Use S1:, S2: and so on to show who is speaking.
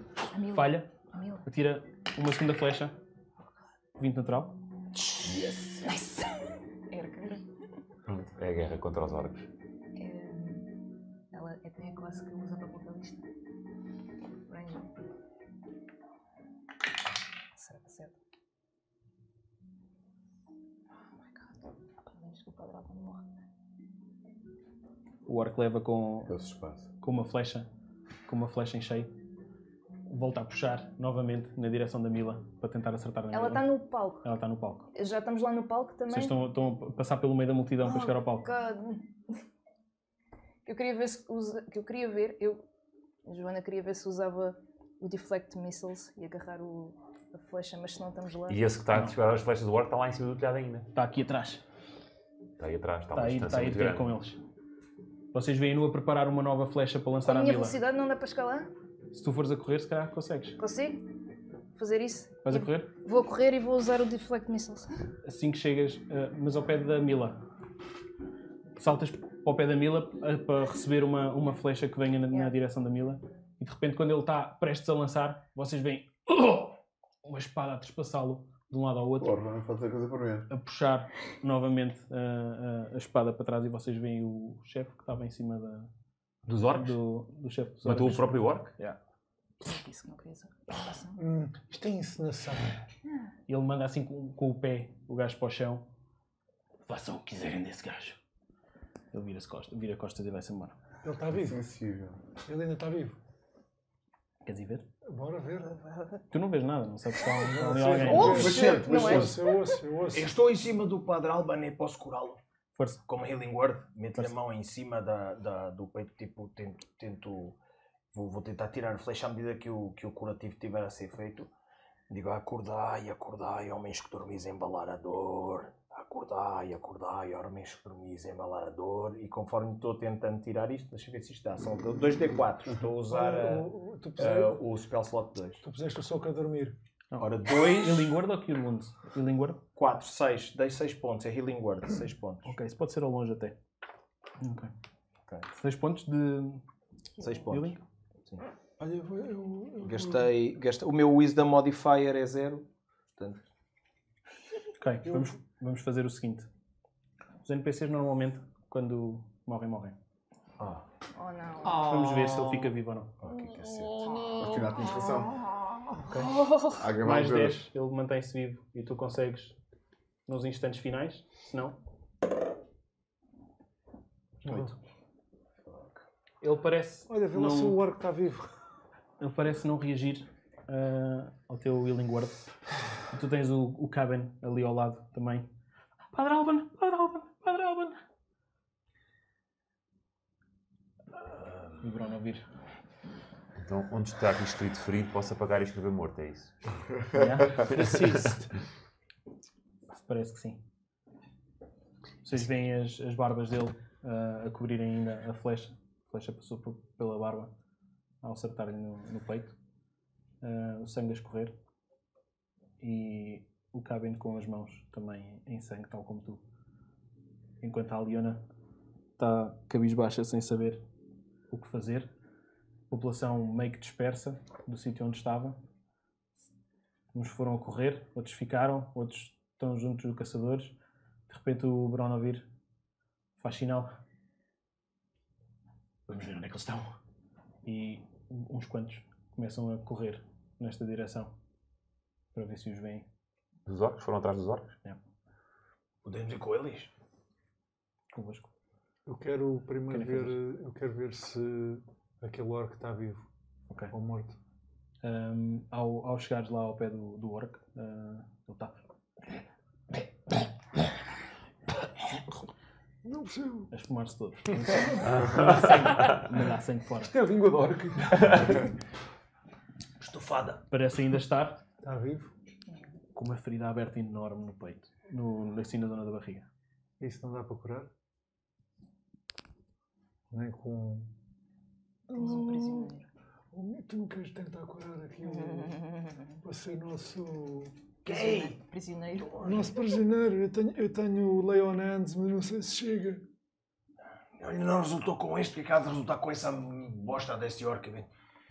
S1: Mil.
S2: Falha,
S1: Mil.
S2: atira uma segunda flecha, 20 natural.
S1: Nice. Era que era.
S3: Pronto, é a guerra contra os orcos.
S1: É, Ela é tem a classe que usa para vocalista. Ranger. Será que acerta? Oh my god. Pelo menos que o padrão não morre.
S2: O orco leva com,
S4: Deu-se espaço.
S2: com uma flecha, com uma flecha em cheio. Volta a puxar novamente na direção da Mila para tentar acertar na Mila.
S1: Ela está no palco.
S2: Ela está no palco.
S1: Já estamos lá no palco também.
S2: Vocês estão, estão a passar pelo meio da multidão para
S1: Oh,
S2: chegar ao palco.
S1: God. Que eu queria ver se usa, que eu queria ver, eu a Joana queria ver se usava o deflect missiles e agarrar o, a flecha, mas se não estamos lá.
S3: E esse que está a disparar as flechas do orco está lá em cima do telhado ainda.
S2: Está aqui atrás.
S3: Está aí atrás, está a Tá
S2: Está
S3: uma
S2: aí,
S3: distância
S2: está aí
S3: muito
S2: de ver
S3: grande.
S2: com eles. Vocês veem-no a preparar uma nova flecha para
S1: Com
S2: lançar
S1: a
S2: à
S1: minha
S2: Mila.
S1: velocidade não dá para escalar?
S2: Se tu fores a correr, se calhar consegues.
S1: Consigo fazer isso?
S2: Vais a
S1: E
S2: correr?
S1: Vou correr e vou usar o deflect missiles.
S2: Assim que chegas, eh, mas ao pé da Mila. Saltas para o pé da Mila eh, para receber uma, uma flecha que venha na, na
S1: Yeah.
S2: direção da Mila. E de repente, quando ele está prestes a lançar, vocês veem uma espada a trespassá-lo de um lado ao outro.
S4: Porra, não fazer coisa para mim.
S2: a puxar novamente eh, a, a- a espada para trás e vocês veem o chefe que estava em cima da,
S3: Dos orcos?
S2: do, do chefe dos
S3: Matou o
S2: orcs.
S3: próprio orc?
S1: Isso que não queria usar. Passam.
S5: Hum, isto é encenação.
S2: E ele manda assim com, com o pé o gajo para o chão. Façam o que quiserem desse gajo. Ele vira-se costas, vira costas e vai-se embora.
S5: Ele está
S4: É
S5: Tá vivo.
S4: sensível.
S5: Ele ainda está vivo.
S2: Queres ir ver?
S5: Bora ver.
S2: Tu não vês nada, não é. sabes se está ali- está ali
S5: Sim.
S2: alguém.
S5: Ouve!
S4: Mas sente, mas
S1: Não é?
S5: Ouço,
S4: sente.
S5: eu ouço, eu ouço.
S6: Eu estou em cima do Padre Alban e posso curá-lo.
S2: Força.
S6: Como Healing Word, meto-lhe a mão em cima da, da- do peito, tipo, tento. tento vou, vou tentar tirar a flecha à medida que o, que o curativo estiver a ser feito. Digo, acordai, acordai, homens que dormis, embalar a dor. Acordai, acordai, homens que dormis em malardor. E conforme estou tentando tirar isto, deixa eu ver se isto dá. São 2D4. Estou a usar
S5: Olha,
S6: a-
S5: o- o- tu,
S6: a-
S2: eh,
S5: puseste,
S6: o Spell Slot 2.
S5: tu puseste o soco a dormir.
S6: Ora,
S2: Healing
S6: 2,
S2: Word ou Cure Wounds? Healing Word?
S6: 4, 6. Dei 6 pontos. É Healing Word, 6 pontos.
S2: Ok, isso pode ser ao longe até. Ok.
S6: Ok.
S2: 6 pontos de
S6: 6 pontos.
S2: healing?
S5: Olha, eu, vou- eu- eu-
S6: Gastei, gastei. O meu Wisdom Modifier é 0. Portanto,
S2: Ok,
S5: Eu-
S2: vamos, vamos fazer o seguinte. Os NPCs normalmente, quando morrem, morrem.
S1: Oh não.
S2: Vamos ver se ele fica vivo ou não.
S4: Oh, é
S1: Oh,
S4: Afinal, tens razão. Há que
S2: Mais
S4: ver.
S2: 10, ele mantém-se vivo e tu consegues nos instantes finais, se não. 8. Ele parece,
S5: Olha, vê lá se o
S2: não,
S5: arco está vivo.
S2: ele parece não reagir ah, ao teu Healing Word. E tu tens o, o Caben ali ao lado também. Padre Alban, Padre Alban, Padre Alban. E o Bruno a vir.
S3: Então, onde está aqui escrito ferido, posso apagar e escrever morto, é isso?
S2: Assist. Parece que sim. Vocês veem as, as barbas dele ah, a cobrir ainda a flecha. A flecha passou por- pela barba ao acertar-lhe no, no peito. Ah, o sangue a escorrer. E o Caben com as mãos também em sangue, tal como tu. Enquanto a Leona está cabisbaixa sem saber o que fazer. A população meio que dispersa do sítio onde estava. Uns foram a correr, outros ficaram, outros estão juntos dos caçadores. De repente o Bronovir faz sinal. Vamos ver onde é que eles estão. E uns quantos começam a correr nesta direção para ver se os veem.
S3: Dos orcos? Foram atrás dos orcos?
S6: podemos ir com eles.
S2: Convosco.
S5: Eu quero primeiro
S2: Querem
S5: ver, eu quero ver se aquele orc está vivo
S2: Ok.
S5: ou morto.
S2: Ahm, ao, ao chegares lá ao pé do, do orc, ah, ele está.
S5: Não percebo.
S2: a esfumar-se todo. Mandar sangue fora.
S5: Isto é a língua do orc.
S6: Estufada.
S2: Parece ainda estar
S5: Está Tá vivo?
S2: com uma ferida aberta enorme no peito, no, assim na zona da barriga.
S5: Isso não dá para curar? Nem com. um
S1: Temos um prisioneiro.
S5: Hum, Tu não queres tentar curar aqui o. para ser nosso.
S1: Prisioneiro. Prisioneiro.
S5: nosso prisioneiro. Eu tenho, eu tenho o Leon Hands, mas não sei se chega.
S6: Olha, não resultou com este, que acaba de resultar com essa bosta desse orc. Bem,